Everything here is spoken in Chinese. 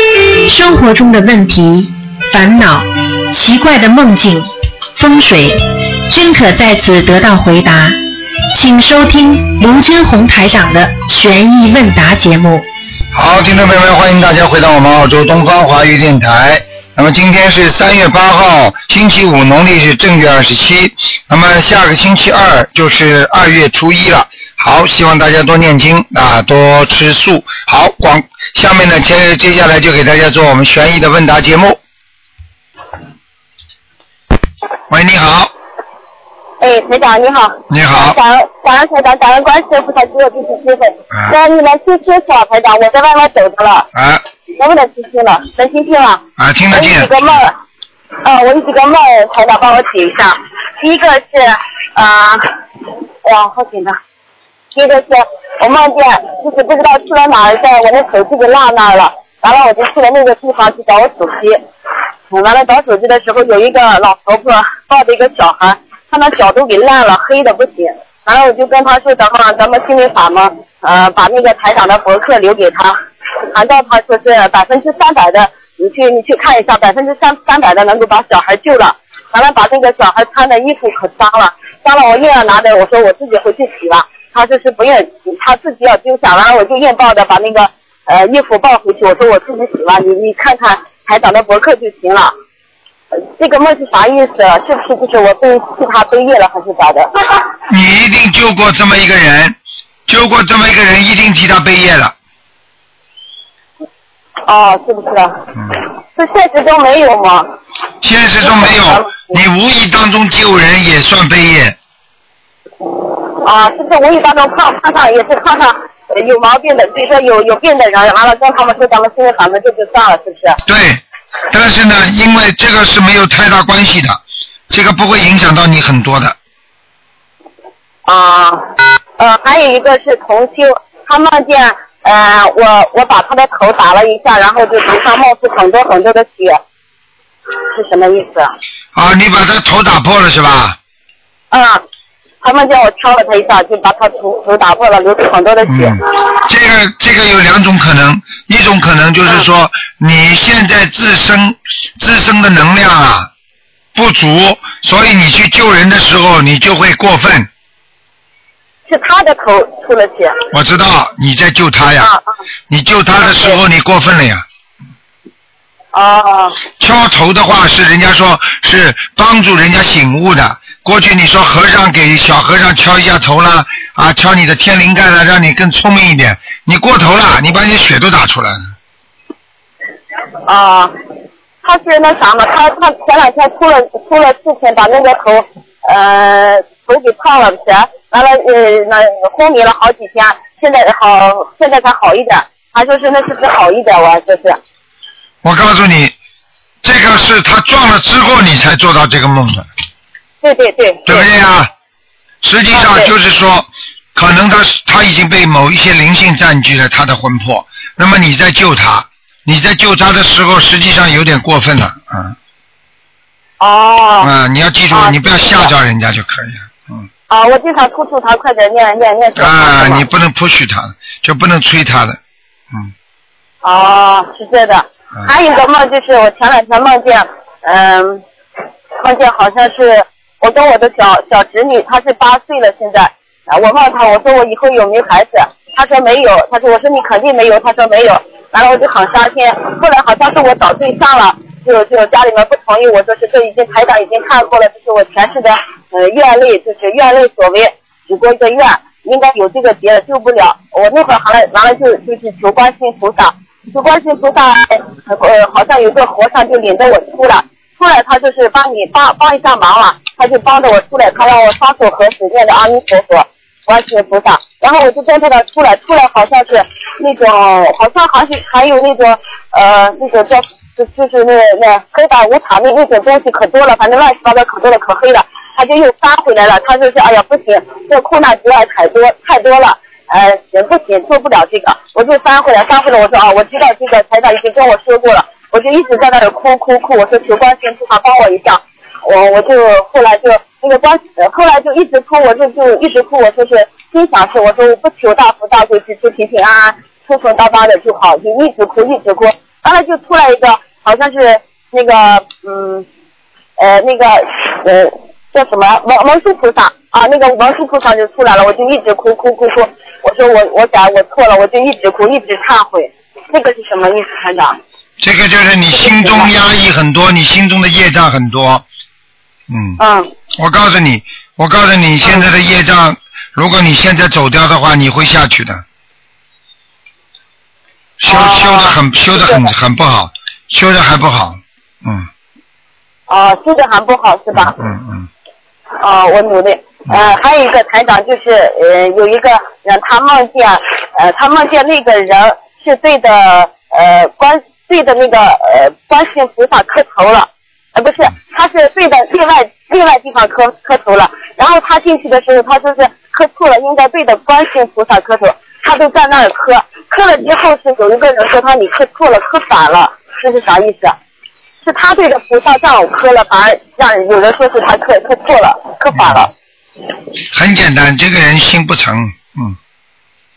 生活中的问题、烦恼、奇怪的梦境、风水，均可在此得到回答。请收听卢军红台长的《悬疑问答》节目。好，听众朋友们，欢迎大家回到我们澳洲东方华语电台。那么今天是三月八号，星期五，农历是正月二十七。那么下个星期二就是二月初一了。好，希望大家多念经啊，多吃素。好，广下面呢，接接下来就给大家做我们悬疑的问答节目。喂，你好，哎，台长你好。你好感恩感恩台长，感恩观世音菩萨给我这次机会。啊那你能听清楚啊，台长？我在外面走着了，啊能不能听清了？能听清了？啊，听得我有哎几见，个梦，呃，我有几个梦，台长帮我解一下。第一个是啊、呃，哇，好紧张。第一个是我梦见就是不知道去了哪儿，在我的手机给落那儿了，完了我就去了那个地方去找我手机。嗯完了找手机的时候，有一个老婆婆抱着一个小孩，她那脚都给烂了，黑的不行。完了我就跟她说，等会儿咱们心灵法门，呃，把那个台长的博客留给她，按照她说是百分之三百的，你去你去看一下，百分之三三百的能够把小孩救了。完了把那个小孩穿的衣服可脏了，脏了我硬要拿着，我说我自己回去洗吧，她说是不愿意洗，她自己要丢下，完了我就硬抱着把那个呃衣服抱回去，我说我自己洗吧，你你看看台长的博客就行了。呃这个梦是啥意思？啊是不是就是我被其他背业了，还是咋的？ 你一定救过这么一个人，救过这么一个人，一定替他背业了。哦，是不是？嗯，这现实中没有吗？现实中没有，你无意当中救人也算背业。啊，就是无意当中碰碰上，也是碰上呃有毛病的，就是说有有病的人，完了跟他们说咱们心里反正这就算了，是不是？啊对，但是呢，因为这个是没有太大关系的，这个不会影响到你很多的。啊，呃，还有一个是同修，他梦见呃我我把他的头打了一下，然后就头上冒出很多很多的血，是什么意思？啊，你把他头打破了是吧？嗯，他梦见我敲了他一下，就把他头头打破了，流出很多的血。嗯，这个这个有两种可能，一种可能就是说你现在自身自身的能量啊不足，所以你去救人的时候你就会过分。是他的头出了血。我知道你在救他啊呀，你救他的时候你过分了呀。啊哦敲头的话是人家说是帮助人家醒悟的。过去你说和尚给小和尚敲一下头啦，啊，敲你的天灵盖了，让你更聪明一点。你过头了，你把你血都打出来了。啊，他是那啥嘛，他他前两天出了出了事情，把那个头呃头给烫了皮，完了呃那昏迷了好几天，现在好现在才好一点。他说是那是不是好一点我这是我告诉你，这个是他撞了之后你才做到这个梦的，对对对对不对啊？实际啊上对就是说，可能他是他已经被某一些灵性占据了他的魂魄，那么你在救他，你在救他的时候，实际上有点过分了，嗯。哦、啊，你要记住，啊你不要是吓的着人家就可以了。嗯，啊！我经常督促他快点念念念小房子啊，嘛你不能 push 他，就不能催他的。嗯，哦，是这的。还有一个梦就是我前两天梦见，嗯，梦见好像是我跟我的小小侄女，她是八岁了，现在，啊我问她，我说我以后有没有孩子，她说没有，她说我说你肯定没有，她说没有，完了我就很伤心。后来好像是我找对象了，就就家里面不同意，我说是这已经台长已经看过了，这是我前世的呃愿力，就是愿力所为，许过一个愿，应该有这个劫救不了。我那会儿还完了就就是求观世音菩萨，求观世音菩萨，呃，好像有个和尚就领着我出来，出来他就是帮你帮帮一下忙了，他就帮着我出来，他让我双手合十念着阿弥陀佛，观世音菩萨，然后我就跟着他出来，出来好像是那种，好像还是还有那种呃那种叫就就是那那黑白无常那那种东西可多了，反正乱七八糟可多了，可黑了。他就又翻回来了，他就是哎呀不行，这空难之外太多太多了，呃人不行做不了这个，我就翻回来翻回来，我说啊我知道这个台长已经跟我说过了，我就一直在那里哭哭哭，我说求观世音菩萨帮我一下，我我就后来就那个光，呃后来就一直哭，我就就一直哭，我就是心想是我说我不求大富大贵，只求平平安安。抽抽搭搭的就好，就一直哭一直哭，完了就出来一个好像是那个嗯呃那个呃叫什么文文殊菩萨啊，那个文殊菩萨就出来了，我就一直哭哭哭哭，我说我我改我错了，我就一直哭一直忏悔，这个是什么意思，团长？这个就是你心中压抑很多，你心中的业障很多。嗯，嗯我告诉你，我告诉你，现在的业障，如果你现在走掉的话，你会下去的。修哦修的很修的是很的很不好，修的还不好。嗯啊，修的还不好是吧？嗯嗯，啊，我努力。呃，还有一个台长就是，呃，有一个人他梦见，呃，他梦见那个人是对的，呃，观对的那个呃观世音菩萨磕头了，呃，不是，他是对的另外另外地方磕磕头了。然后他进去的时候，他说是磕错了，应该对的观世音菩萨磕头，他就在那儿磕，磕了之后是有一个人说他你磕错了，磕反了，这是啥意思啊？是他对着菩萨让我磕了，反而让有人说是他磕磕错了，磕反了。很简单，这个人心不诚。嗯，